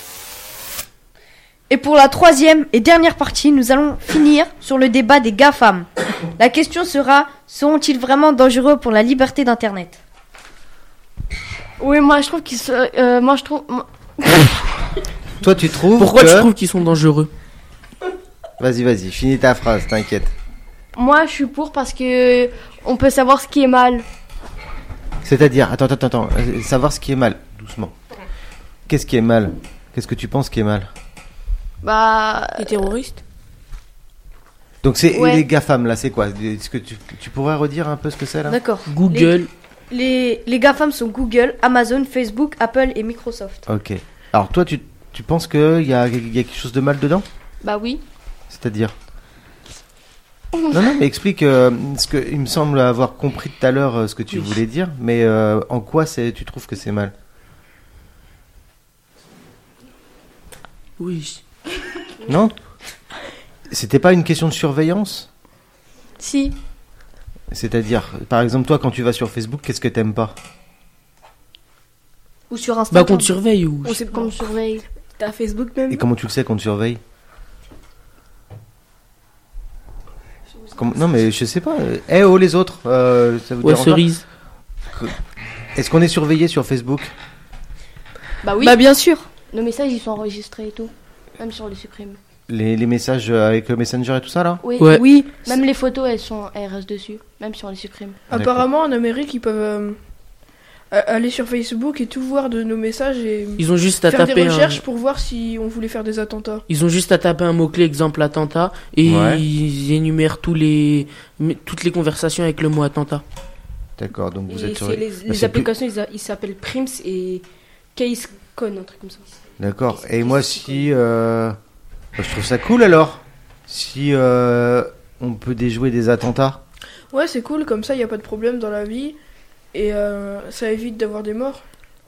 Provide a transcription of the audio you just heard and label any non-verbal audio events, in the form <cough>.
Et pour la troisième et dernière partie, nous allons finir sur le débat des GAFAM. La question sera, seront-ils vraiment dangereux pour la liberté d'Internet Oui, moi je trouve qu'ils se. euh, moi je trouve. moi- <laughs> Toi, tu trouves Pourquoi que... tu trouves qu'ils sont dangereux Vas-y, vas-y, finis ta phrase, t'inquiète. Moi je suis pour parce que on peut savoir ce qui est mal. C'est-à-dire, attends, attends, attends, euh, savoir ce qui est mal, doucement. Qu'est-ce qui est mal Qu'est-ce que tu penses qui est mal Bah. Les terroristes Donc c'est et Ouais. les GAFAM, là, c'est quoi Est-ce que tu, tu pourrais redire un peu ce que c'est, là D'accord. Les, les, les GAFAM sont Google, Amazon, Facebook, Apple et Microsoft. Ok. Alors toi, tu, tu penses qu'il y a, il y a quelque chose de mal dedans Bah oui. C'est-à-dire Non, non, mais explique euh, ce que il me semble avoir compris tout à l'heure euh, ce que tu Oui. voulais dire, mais euh, en quoi c'est tu trouves que c'est mal Oui. Non C'était pas une question de surveillance <laughs> Si. C'est-à-dire, par exemple, toi, quand tu vas sur Facebook, qu'est-ce que t'aimes pas Ou sur Bah qu'on te surveille ou. On sait qu'on me surveille. T'as Facebook Et même comment tu le sais qu'on te surveille Comment- Non, mais je sais pas. Eh oh, les autres, euh, ça vous Ouais, dérange pas cerise. Que- Est-ce qu'on est surveillé sur Facebook Bah oui. Bah bien sûr. Nos messages ils sont enregistrés et tout. Même si on les supprime. les, les messages euh, avec le Messenger et tout ça, là Oui. Ouais. Oui. Même les photos elles sont elles restent Oh, dessus. Même si on les supprime. Apparemment, en Amérique, ils peuvent euh, a- aller sur Facebook et tout voir de nos messages et Ils ont juste à faire taper des un- recherches pour voir si on voulait faire des attentats. Ils ont juste à taper un mot-clé, exemple attentat, et Ouais. ils énumèrent tous les, mais- toutes les conversations avec le mot attentat. D'accord, donc vous Et êtes c'est surveillé. les, Bah, les c'est plus- applications, ils a- ils s'appellent Prims et Case Con, un truc comme ça. D'accord. Et moi, si. euh, bah, je trouve ça cool alors. Si euh, on peut déjouer des attentats. Ouais, c'est cool, comme ça, il n'y a pas de problème dans la vie et euh, ça évite d'avoir des morts.